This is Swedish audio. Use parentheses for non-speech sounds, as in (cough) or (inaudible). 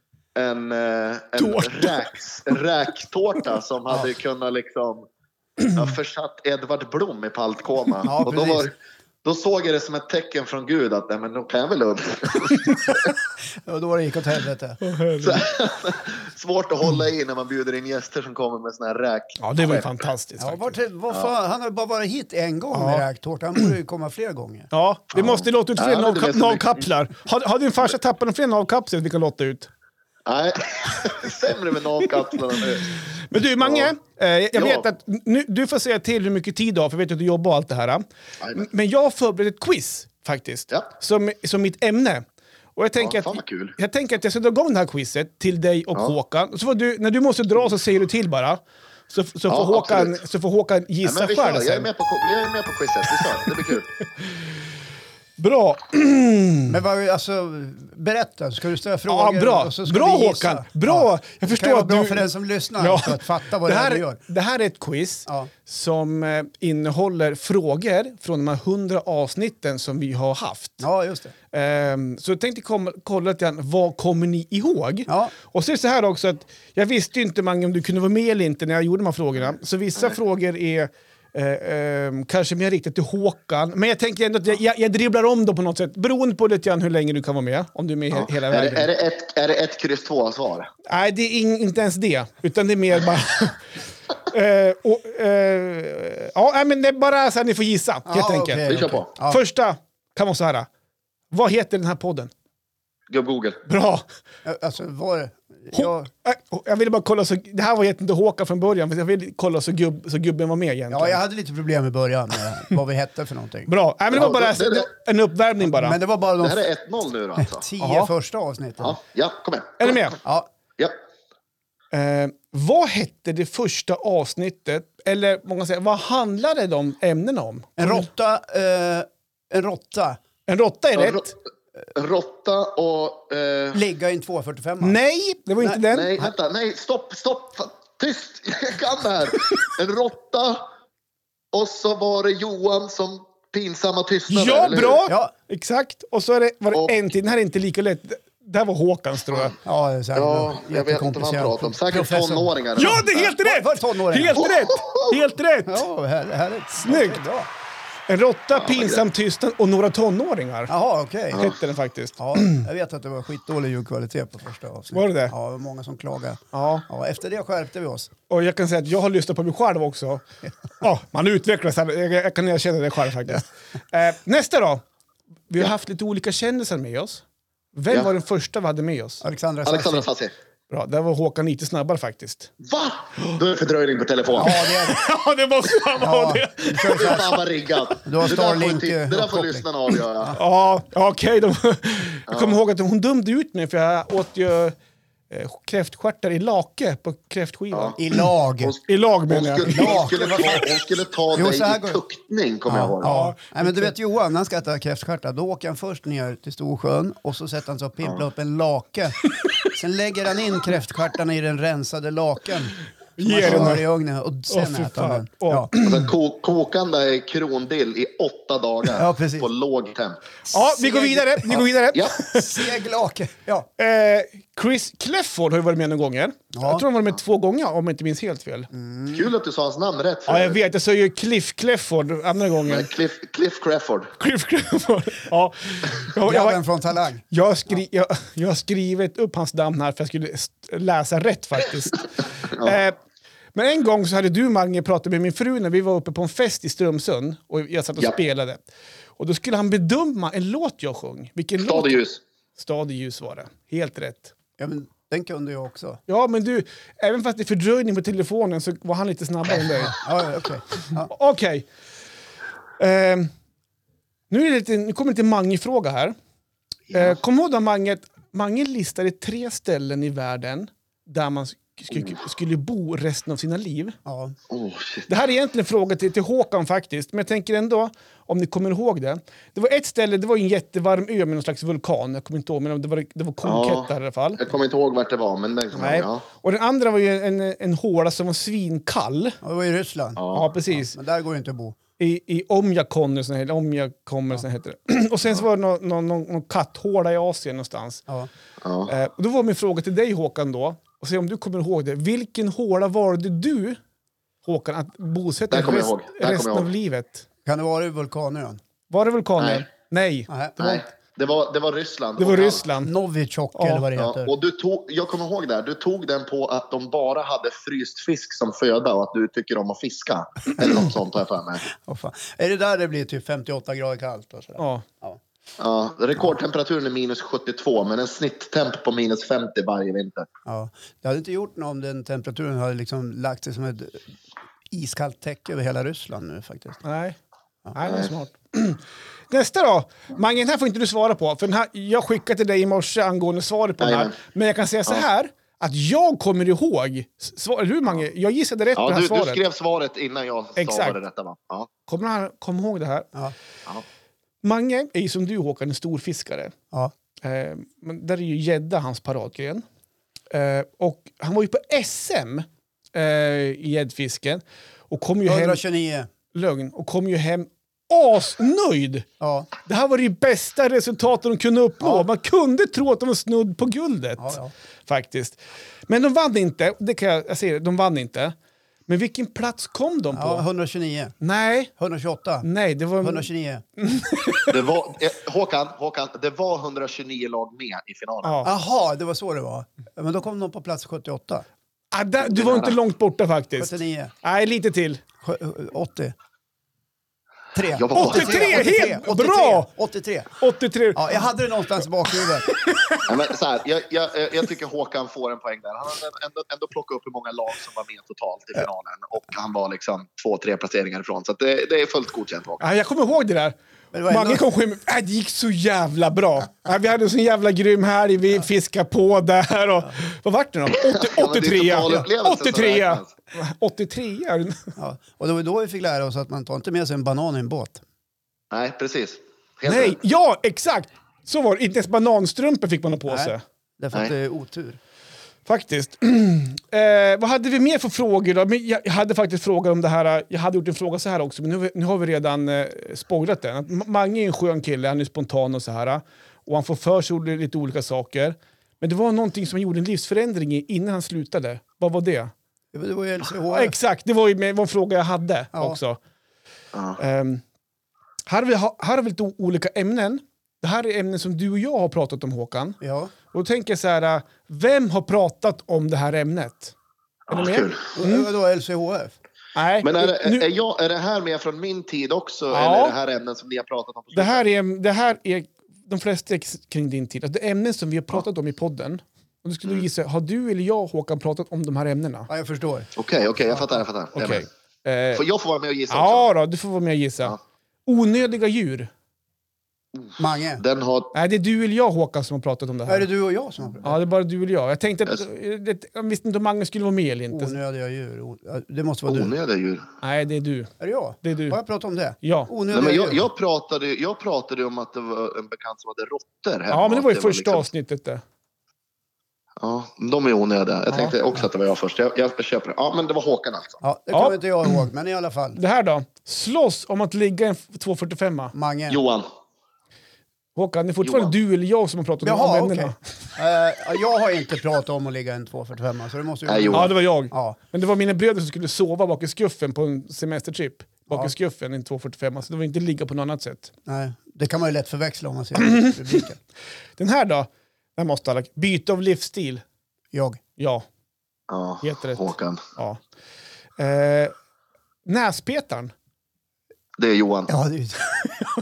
en, eh, en, Tårta. räks, en räktårta som hade kunnat liksom ja, försatt Edvard Blom i paltkoma. Ja, och då, precis. var, då såg jag det som ett tecken från Gud att nej, men då kan jag väl upp. Och då det gick åt helvete. Så, svårt att hålla i när man bjuder in gäster som kommer med såna här räk. ja det var ju fantastiskt Ja, faktiskt. vart, vad fan, han har bara varit hit en gång med räktårta. Han borde ju komma fler gånger. Ja, vi måste låta ut Ja, fler men det är navka- så mycket. navkapslar. Har, har din farsa tappat några fler navkapslar vi kan låta ut? Nej, (laughs) sämre med navkapslarna nu. Men du Mange, eh, jag jag Ja. vet att nu, du får säga till hur mycket tid du har, för jag vet att du jobbar och allt det här. Jajamän. Men jag har förberett ett quiz faktiskt, Ja. som, som mitt ämne. Och jag tänker, Ja, fan att, vad kul. jag tänker att jag ska dra igång det här quizet till dig och Håkan. Så får du, när du måste dra så säger du till bara. Så, så, får, Håkan, absolut. så får Håkan Nej, gissa men vi kör. själv Jag är sen. med på, jag är med på quizet. Vi kör. Det blir kul. Bra, Men vad, alltså, berätta, ska du ställa ja, frågor? bra. och så ska bra vi gissa? Håkan! Bra! Jag Det kan förstår ju vara att bra du... för den som lyssnar Ja. också, att fatta vad det, det är här, du gör. det här är ett quiz Ja. som eh, innehåller frågor från de här hundra avsnitten som vi har haft. Ja, just det. Ehm, så jag tänkte kom, kolla lite grann, vad kommer ni ihåg? Ja. Och så är det så här också att jag visste ju inte Mange om du kunde vara med eller inte när jag gjorde de här frågorna. Så vissa frågor är eh, ehm, kanske mer riktat till Håkan. Men jag tänker ändå att jag, jag, jag dribblar om dem på något sätt. Beroende på lite grann hur länge du kan vara med. Om du är med (laughs) he- hela Är, vägen. det- är, det ett, är det ett kryss två svar? Nej, det är ing- inte ens det. Utan det är mer bara... Eh, och, eh, ja, nej, men det är bara så här ni får gissa, helt Ja, enkelt. okej, Vi kör okej. på. Ja. Första kan vara så här. Vad heter den här podden? Gubb-Google. Bra! Alltså, var, Ho- jag, Eh, Jag ville bara kolla så... Det här var egentligen inte Håkan från början, för jag ville kolla så, gubb, så gubben var med egentligen. ja, jag hade lite problem i början med vad vi hette för någonting. Bra! Nej, men det var Ja, bara det- det- en uppvärmning bara. Men det var bara Det de här är 1-0 nu då alltså? tio Jaha. första avsnitten. Ja. Ja, ja kom igen. Är ni med? Ja. Ja. Eh, vad hette det första avsnittet? Eller många säger, vad handlade de ämnena om? En råtta, eh, En råtta En råtta är Ja, rätt. rå- Råtta och... Eh, ligga i en 245. Nej, det var inte den. nej, vänta, nej, stopp, stopp, fa- tyst, (laughs) jag kan det här. En råtta och så var det Johan som pinsamma tystnader. Ja, eller hur? bra! Ja. Exakt. Och så är det, var det Och- en till. Den här är inte lika lätt. Det här var Håkans tror jag. Ja, det är säkert Ja, jag vet inte vad han pratar om. Säkert tonåringar. Ja, det är helt Var- var det rätt! tonåringen? Helt rätt! Helt rätt! Ja, här, här är Snyggt. Ja, bra. En råtta, pinsam tystnad och några tonåringar. Jaha, okej. Hette den faktiskt. Ja, jag vet att det var skitdålig ljudkvalitet på första avsnittet. Var det det? Ja, det var många som klagade. Ja. Ja, efter det skärpte vi oss. Och jag kan säga att jag har lyssnat på mig själv också. Ja, man utvecklas. här. Jag, jag kan erkänna det själv faktiskt. Eh, nästa då. Vi har haft lite olika kändisar med oss. Vem Ja. var den första vi hade med oss? Alexandra Alexandra Sassi. Sassi. Bra, där var Håkan lite snabbare faktiskt. Va? Då är det fördröjning på telefon. Ja, det är det. Ja, det måste han Ja, Fy fan vad riggat. Du har det där får, Starlink, ju ti- det eh, där får uppkoppling. lyssnarna avgöra. Ja, okej. de- Jag kommer ihåg att hon dömde ut mig för jag åt ju eh, kräftstjärtar i lake på kräftskivan. I lag. I lag Hon menar jag. skulle, hon skulle, ta, hon skulle ta Jo, så dig här i går- tuktning, kommer jag ihåg. Ja. Nej, men du vet Johan, när han ska äta kräftstjärtar, då åker han först ner till Storsjön och så sätter han sig och pimplar upp en lake. Sen lägger han in kräftstjärtarna i den rensade laken. Som Ger han den kör här. i ugnen och sen Åh, fy äter han fan. den. Åh. Ja. Och sen Alltså, ko- kokande i krondill i åtta dagar Ja, precis. på låg temp. Ja, vi går vidare. Vi går vidare. Ja. Seglake. Ja. Eh, Chris Clefford har ju varit med några gånger. Ja. Jag tror han var med två gånger om jag inte minns helt fel. Kul att du sa hans namn rätt. för Ja, jag övrigt. vet. Jag sa ju Cliff Clefford andra gången. Men Cliff, Cliff Crawford. Cliff Clefford. Ja. Jag, jag, Grabben var- från Talang. jag, har skri, jag, jag har skrivit upp hans namn här för jag skulle st- läsa rätt (laughs) faktiskt. eh, men en gång så hade du, Mange, pratat med min fru när vi var uppe på en fest i Strömsund och jag satt och Ja. spelade. Och då skulle han bedöma en låt jag sjöng. Vilken Stad och låt? ljus. Stad i ljus var det. Helt rätt. Ja, men den kunde jag också. Ja, men du, även fast det är fördröjning på telefonen så var han lite snabbare än dig. Ja, okej. Ja. Okej. Ehm, nu, är det lite, nu kommer det en Mange-fråga här. Eh, kom ihåg då, Mange, att Mange listade tre ställen i världen där man sk- Mm. sk- skulle bo resten av sina liv. Ja. Oh, shit. Det här är egentligen en fråga till, till Håkan faktiskt, men jag tänker ändå, om ni kommer ihåg det. Det var ett ställe, det var en jättevarm ö med någon slags vulkan, jag kommer inte ihåg, men det var, det var Ja. kokhett där i alla fall. Jag kommer inte ihåg vart det var, men den kommer Nej. jag ihåg. Och den andra var ju en, en, en håla som var svinkall. Och det var i Ryssland. Ja, precis. Men där går det inte att bo. I, i Omjakon, eller sån här- eller Omjakom, eller sån heter det. (clears throat) Och sen så var det någon, någon, någon, någon katthåla i Asien någonstans. Ja. Ja. Eh, och då var min fråga till dig Håkan då, och se om du kommer ihåg det. Vilken håla valde du, Håkan, att bosätta Där dig kommer jag rest, ihåg. Där kommer jag resten ihåg. av livet? Kan det vara i vulkanön? Var det vulkanen? Nej. Nej. Nej. Ja. Nej, det var, det var Ryssland. Det var Och- Ryssland. Novichok Ja. eller vad det Ja, heter. och du tog, jag kommer ihåg där, du tog den på att de bara hade fryst fisk som föda och att du tycker om att fiska. Eller något sånt har jag för mig. Åh, fan. Är det där det blir typ 58 grader kallt? Och sådär? Ja. Ja. Ja, rekordtemperaturen är minus 72, men en snitttemp på minus 50 varje vinter. Ja. Det hade inte gjort något om den temperaturen hade liksom lagt sig som ett iskallt täcke över hela Ryssland nu faktiskt. Nej. Nej, det var smart. (clears throat) Nästa då. Mange, den här får inte du svara på. För den här, jag skickade till dig i morse angående svaret på den här. Jajamän. Men jag kan säga så här. Att jag kommer ihåg... Svar, du Mange, jag gissade rätt på det Ja, här du, du svaret. skrev svaret innan jag sa Exakt. vad det rätta var. Ja. Kommer han kom ihåg det här? Ja. Ja. Mange är ju som du Håkan en stor fiskare. Ja. Eh, men där är ju gädda hans paradgren. Eh, och han var ju på SM eh, i gäddfisken. Och kom ju hem... 129. Lögn. Och kom ju hem asnöjd! Ja. Det här var det ju bästa resultatet de kunde uppnå. Man kunde tro att de var snudd på guldet. Ja, ja. Faktiskt. Men de vann inte. Det kan jag, jag säger det, de vann inte. Men vilken plats kom de på? ja, 129. Nej, 128. nej, det var... 129. Det var, eh, Håkan, Håkan, det var 129 lag med i finalen. Ja. Aha, det var så det var. Men då kom någon på plats 78. Ah, där, du var inte långt borta faktiskt. 79. Nej, lite till. Sj- 80. 3. Jag var- 83, helt bra! 83. 83. Ja, jag hade det någonstans i bakhuvudet. Ja, men så här, jag, jag, eh, jag tycker Håkan får en poäng där. Han hade ändå, ändå plockat upp hur många lag som var med totalt i finalen och han var liksom två, tre placeringar ifrån. Så att det, det är fullt godkänt Håkan. Ah, jag kommer ihåg det där. Men det var ändå- Mange kom hem. Äh, det gick så jävla bra. Ah, vi hade en sån jävla grym helg. Vi fiskade på där. Och, vad vart det då? 80, Ja, men det är 83. totalupplevelsen som 83. räknas. 83. Ja. Och det var då vi fick lära oss att man tar inte med sig en banan i en båt. Nej, precis. Heter Nej, det? ja exakt! Så var det. Inte ens bananstrumpor fick man ha på Nej. sig. Därför att Nej. det är otur. Faktiskt. (clears throat) eh, vad hade vi mer för frågor då? Men jag jag hade faktiskt frågor om det här. eh, Jag hade gjort en fråga så här också, men nu, har vi- nu har vi redan eh, spoilat den. Att M- Mange är en skön kille, han är spontan och så här. Och han får för sig ol- lite olika saker. Men det var någonting som gjorde en livsförändring i- innan han slutade. Vad var det? Det var ju Ja, LCHF. exakt, det var, ju, det var en fråga jag hade Ja. också. Ja. Ehm, här, har vi, ha- här har vi lite o- olika ämnen. Det här är ämnen som du och jag har pratat om, Håkan. Ja. Och då tänker jag så här, eh, vem har pratat om det här ämnet? Är Ja, ni med? Ah, kul. Mm. Vadå LCHF? Nej, Men är, det- nu, är, jag, är det här med från min tid också? Ja. Eller är det här ämnen som ni har pratat om? På det, slutet? här är, det här är de flesta är kring din tid. Alltså, det är ämnen som vi har pratat om i podden. Om du skulle Mm. gissa, har du eller jag Håkan pratat om de här ämnena? Ja, jag förstår. Okej, okej, jag fattar. Jag fattar. Jag är Okej. med. Eh, Får jag få vara med och gissa ja då, du får vara med och gissa. Ja. Onödiga djur. Mange. också? Den har... Nej, det är du eller jag Håkan som har pratat om det här. Är det du Alltså- och jag som har pratat? Ja, det är bara du eller jag. Jag tänkte att Yes. eh, det, jag visste inte om Mange skulle vara med eller inte. Onödiga djur. O- ja, Det måste vara du. Onödiga djur. Nej, det är du. Är det jag? Det är du. Har jag pratat om det? Ja. Onödiga Nej, men jag, djur. jag, pratade, ju- jag pratade ju om att det var en bekant som hade råttor hemma. Ja, men det var ju Att första liksom- avsnittet det. Ja, de är onödiga. Jag Ja. tänkte också att det var jag först. Jag, jag köper det. Ja, men det var Håkan alltså. Ja, det Ja. kommer inte jag ihåg, men i alla fall. Det här då? Slåss om att ligga en f- 245 Mange. Johan. Håkan, det är fortfarande du eller jag som har pratat Jaha, om okej. ämnena. Eh, jag har inte pratat om att ligga en 245 så det måste ju... Nej, Johan. Ja, det var jag. Ja. Men det var mina bröder som skulle sova bak i skuffen på en semestertrip. Bak i skuffen, en 245 så det var inte ligga på något annat sätt. Nej, det kan man ju lätt förväxla om man ser rubriken. Den här då? Den måste alla... Byte av livsstil. Jag. Ja. Ja, Helt rätt. Håkan. ja. Eh, näspetaren. Det är Johan. Ja, det är ju...